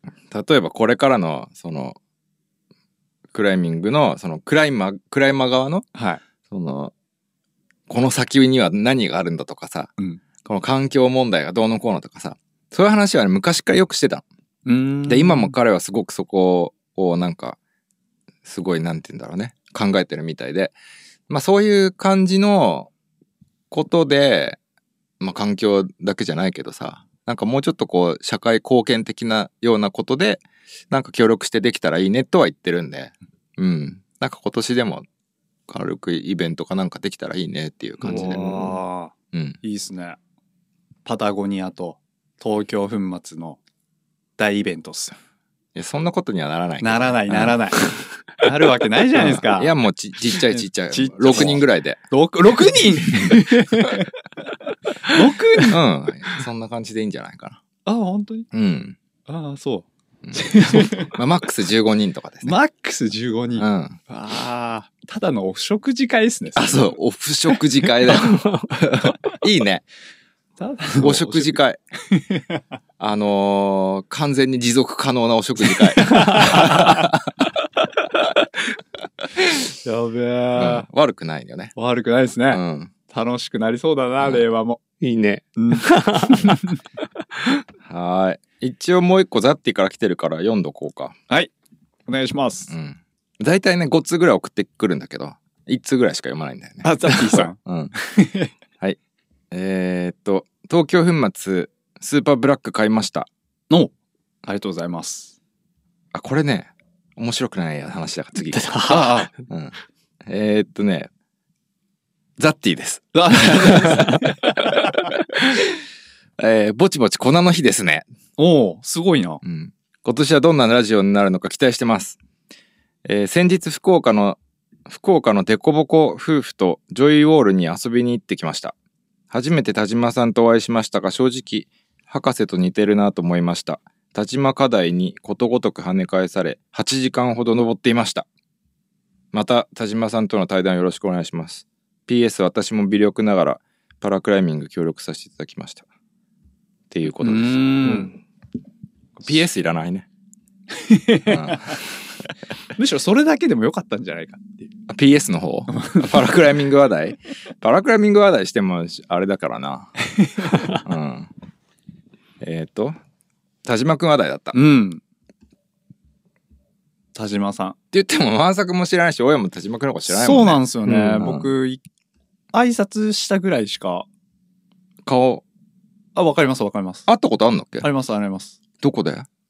例えばこれからの、その、クライミングの、その、クライマー、クライマー側のはい。そのこの先には何があるんだとかさ、うんこの環境問題がどうのこうのとかさそういう話はね昔からよくしてたうんので今も、彼はすごくそこをなんかすごいなんて言うんだろうね考えてるみたいでまあそういう感じのことで、まあ、環境だけじゃないけどさなんかもうちょっとこう社会貢献的なようなことでなんか協力してできたらいいねとは言ってるんでうんなんか今年でも軽くイベントかなんかできたらいいねっていう感じでうわああ。うんいいっすね。パタゴニアと東京粉末の大イベントっす。いやそんなことにはならないけどならない、な らない。なるわけないじゃないですか。いやもうちちっちゃいちっちゃい ちっちゃい6人ぐらいで六六 人六う人んそんな感じでいいんじゃないかあ、本当になうんああ、そまあ、マックス15人とかですう。ね。マックス15人。あうん。あ、ただのお食事会ですね。あ、そう、オフ食事会 だ。いいね。ただのお食事会。 あのー完全に持続可能なお食事会。やべうえん。 悪くないよね。悪くないですうね。ん。楽しくなりそうだな、うん令和も。いいね。うん。はーい。一応もう一個ザッティから来てるから読んどこうか。お願いしますう。ん。大体ね、5通ぐらい送ってくるんだけど、1通ぐらいしか読まないんだよね。あ、ザッキーさん。 うん。はい。えーっと、東京粉末、スーパーブラック買いました。の、ありがとうございます。あ、これね、面白くない話だから次。ああうん、えーっとね、ザッティです。あ。 えーぼちぼち粉の日ですね。おおすごいな。。うん。今年はどんなラジオになるのか期待してます。えー先日福岡の、福岡のデコボコ夫婦とジョイウォールに遊びに行ってきました。初めて田島さんとお会いしましたが、正直、博士と似てるなと思いました。田島課題にことごとく跳ね返され、8時間ほど登っていました。また、田島さんとの対談よろしくお願いします。PS、私も微力ながらパラクライミング協力させていただきました。っていうことです。うんん。 PS いらない ね。うんむしろそれだけでもよかったんじゃないかっていう。あ PS の 方パラクライミング話題パラクライミング話題してもあれだから な。うん、えっ、と、田島くん話題だった。ってうん。田島さん。言っても、万作も知らないし、親も田島くんのこと知らないそもうんね。なんですよね。うん僕、い挨拶したぐらいしか。顔、あ、わかりますわかります。会ったことあんのっけありますあります。どこで